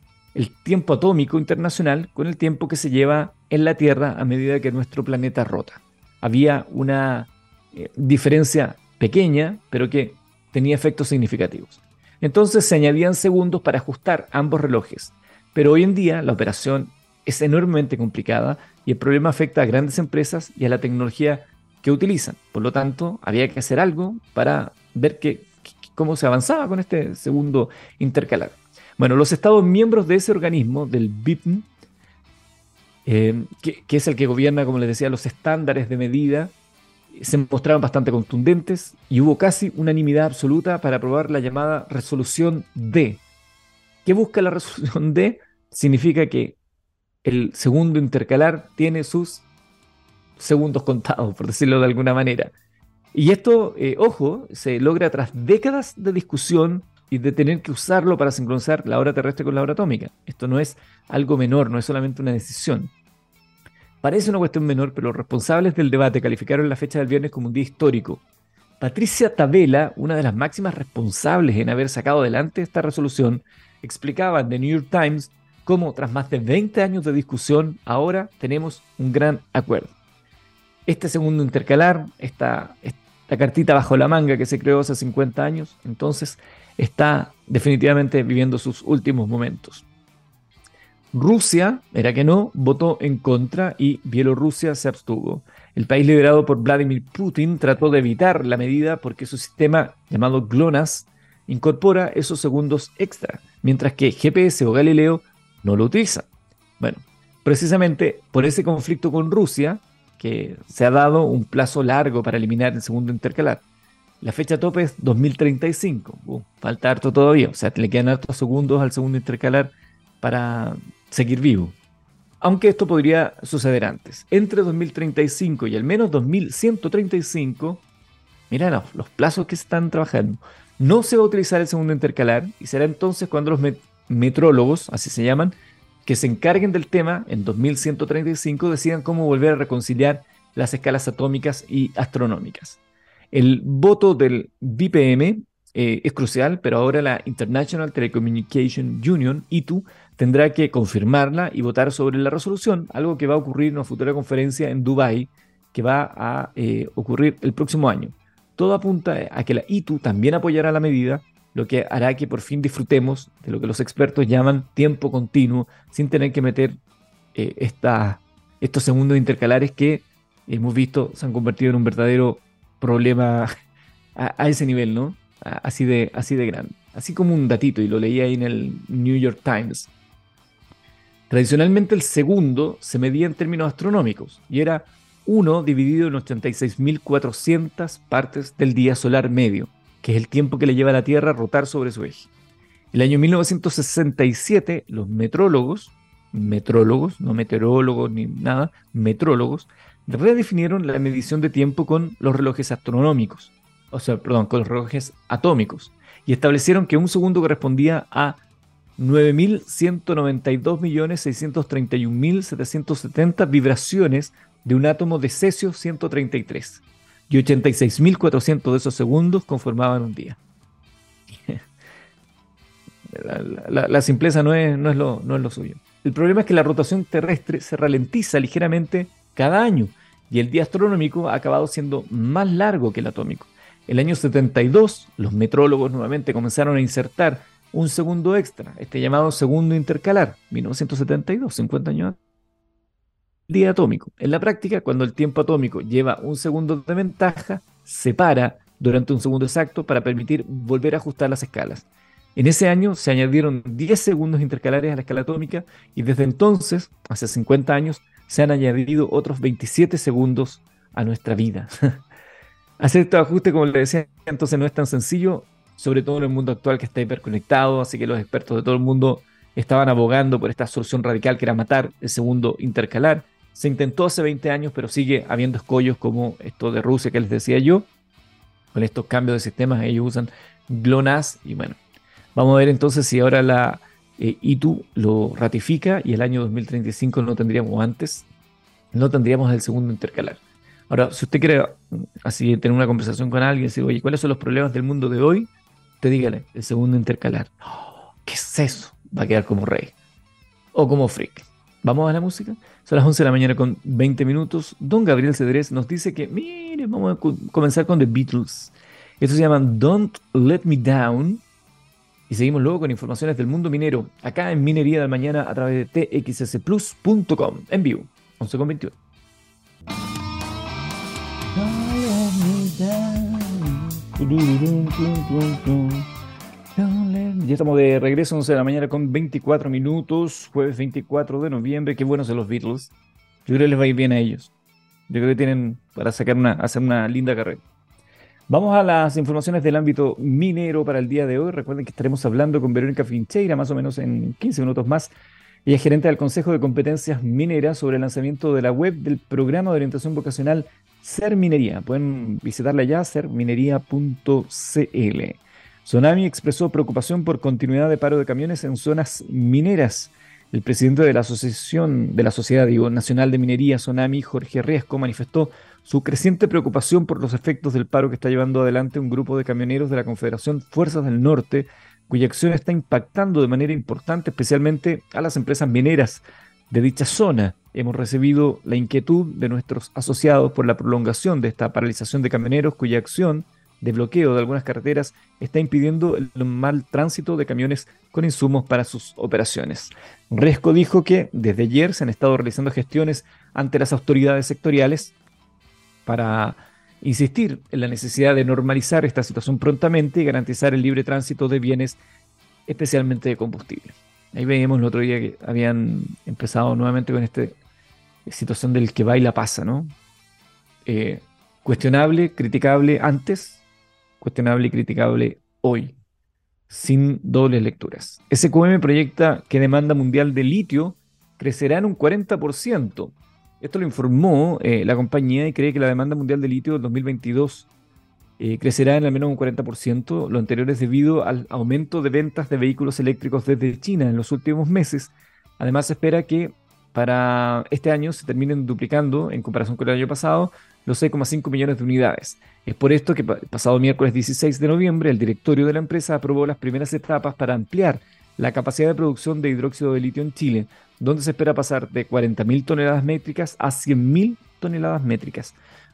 el tiempo atómico internacional con el tiempo que se lleva en la Tierra a medida que nuestro planeta rota. Había una eh, diferencia pequeña, pero que tenía efectos significativos. Entonces se añadían segundos para ajustar ambos relojes. Pero hoy en día la operación es enormemente complicada y el problema afecta a grandes empresas y a la tecnología que utilizan. Por lo tanto, había que hacer algo para ver cómo se avanzaba con este segundo intercalar. Bueno, los Estados miembros de ese organismo, del BIPM, eh, que, es el que gobierna, como les decía, los estándares de medida, se mostraron bastante contundentes y hubo casi unanimidad absoluta para aprobar la llamada resolución D. ¿Qué busca la resolución D? Significa que el segundo intercalar tiene sus segundos contados, por decirlo de alguna manera. Y esto, eh, ojo, se logra tras décadas de discusión y de tener que usarlo para sincronizar la hora terrestre con la hora atómica. Esto no es algo menor, no es solamente una decisión. Parece una cuestión menor, pero los responsables del debate calificaron la fecha del viernes como un día histórico. Patricia Tabela, una de las máximas responsables en haber sacado adelante esta resolución, explicaba en The New York Times cómo tras más de 20 años de discusión, ahora tenemos un gran acuerdo. Este segundo intercalar, esta, esta cartita bajo la manga que se creó hace 50 años, entonces está definitivamente viviendo sus últimos momentos. Rusia, era que no, votó en contra y Bielorrusia se abstuvo. El país liderado por Vladimir Putin trató de evitar la medida porque su sistema llamado GLONASS incorpora esos segundos extra, mientras que GPS o Galileo no lo utilizan. Bueno, precisamente por ese conflicto con Rusia, que se ha dado un plazo largo para eliminar el segundo intercalar, la fecha tope es 2035. Uh, falta harto todavía. O sea, le quedan hartos segundos al segundo intercalar para seguir vivo. Aunque esto podría suceder antes. Entre 2035 y al menos 2135, mira los, plazos que se están trabajando. No se va a utilizar el segundo intercalar y será entonces cuando los metrólogos, así se llaman, que se encarguen del tema en 2135 decidan cómo volver a reconciliar las escalas atómicas y astronómicas. El voto del BPM eh, es crucial, pero ahora la International Telecommunication Union, ITU, tendrá que confirmarla y votar sobre la resolución, algo que va a ocurrir en una futura conferencia en Dubái, que va a eh, ocurrir el próximo año. Todo apunta a que la ITU también apoyará la medida, lo que hará que por fin disfrutemos de lo que los expertos llaman tiempo continuo, sin tener que meter eh, estos segundos intercalares que hemos visto se han convertido en un verdadero problema a, ese nivel, ¿no? así, de, así de grande. Así como un datito, y lo leí ahí en el New York Times. Tradicionalmente el segundo se medía en términos astronómicos y era 1 dividido en 86.400 partes del día solar medio, que es el tiempo que le lleva a la Tierra a rotar sobre su eje. El año 1967, los metrólogos, metrólogos, no meteorólogos ni nada, metrólogos, redefinieron la medición de tiempo con los relojes astronómicos, o sea, perdón, con los relojes atómicos, y establecieron que un segundo correspondía a 9.192.631.770 vibraciones de un átomo de cesio 133, y 86.400 de esos segundos conformaban un día. la, simpleza no es, no, es lo, no es lo suyo. El problema es que la rotación terrestre se ralentiza ligeramente cada año y el día astronómico ha acabado siendo más largo que el atómico. El año 72, los metrólogos nuevamente comenzaron a insertar un segundo extra, este llamado segundo intercalar, 1972, 50 años día atómico. En la práctica, cuando el tiempo atómico lleva un segundo de ventaja, se para durante un segundo exacto para permitir volver a ajustar las escalas. En ese año se añadieron 10 segundos intercalares a la escala atómica y desde entonces, hace 50 años, se han añadido otros 27 segundos a nuestra vida. Hacer estos ajustes, como le decía, entonces no es tan sencillo, sobre todo en el mundo actual que está hiperconectado, así que los expertos de todo el mundo estaban abogando por esta solución radical que era matar el segundo intercalar. Se intentó hace 20 años, pero sigue habiendo escollos como esto de Rusia que les decía yo. Con estos cambios de sistemas ellos usan GLONASS y bueno, vamos a ver entonces si ahora la eh, ITU lo ratifica y el año 2035 no tendríamos antes, no tendríamos el segundo intercalar. Ahora, si usted quiere así tener una conversación con alguien, decir, oye, ¿cuáles son los problemas del mundo de hoy? Te dígale, el segundo intercalar. ¿Qué es eso? Va a quedar como rey. O como freak. ¿Vamos a la música? Son las 11 de la mañana con 20 minutos. Don Gabriel Cedrés nos dice que, mire, vamos a comenzar con The Beatles. Esto se llama Don't Let Me Down. Y seguimos luego con informaciones del mundo minero, acá en Minería del Mañana a través de txsplus.com, en vivo, 11 con 21. Ya estamos de regreso 11 de la mañana con 24 minutos, jueves 24 de noviembre. Qué buenos son los Beatles. Yo creo que les va a ir bien a ellos. Yo creo que tienen para sacar una, hacer una linda carrera. Vamos a las informaciones del ámbito minero para el día de hoy. Recuerden que estaremos hablando con Verónica Fincheira más o menos en 15 minutos más. Ella es gerente del Consejo de Competencias Mineras sobre el lanzamiento de la web del programa de orientación vocacional Ser Minería. Pueden visitarla ya, serminería.cl. Sonami expresó preocupación por continuidad de paro de camiones en zonas mineras. El presidente de la Asociación de la Sociedad Nacional de Minería, Sonami, Jorge Riesco, manifestó su creciente preocupación por los efectos del paro que está llevando adelante un grupo de camioneros de la Confederación Fuerzas del Norte, cuya acción está impactando de manera importante especialmente a las empresas mineras de dicha zona. Hemos recibido la inquietud de nuestros asociados por la prolongación de esta paralización de camioneros cuya acción de bloqueo de algunas carreteras está impidiendo el mal tránsito de camiones con insumos para sus operaciones. Resco dijo que desde ayer se han estado realizando gestiones ante las autoridades sectoriales para insistir en la necesidad de normalizar esta situación prontamente y garantizar el libre tránsito de bienes, especialmente de combustible. Ahí veíamos el otro día que habían empezado nuevamente con esta situación del que baila pasa, ¿no? Eh, cuestionable, criticable antes, cuestionable y criticable hoy, sin dobles lecturas. SQM proyecta que demanda mundial de litio crecerá en un 40%. Esto lo informó eh, la compañía y cree que la demanda mundial de litio en 2022 eh, crecerá en al menos un 40%. Lo anterior es debido al aumento de ventas de vehículos eléctricos desde China en los últimos meses. Además, se espera que para este año se terminen duplicando en comparación con el año pasado los 6,5 millones de unidades. Es por esto que pasado miércoles 16 de noviembre el directorio de la empresa aprobó las primeras etapas para ampliar la capacidad de producción de hidróxido de litio en Chile, donde se espera pasar de 40.000 toneladas métricas a 100.000 toneladas métricas.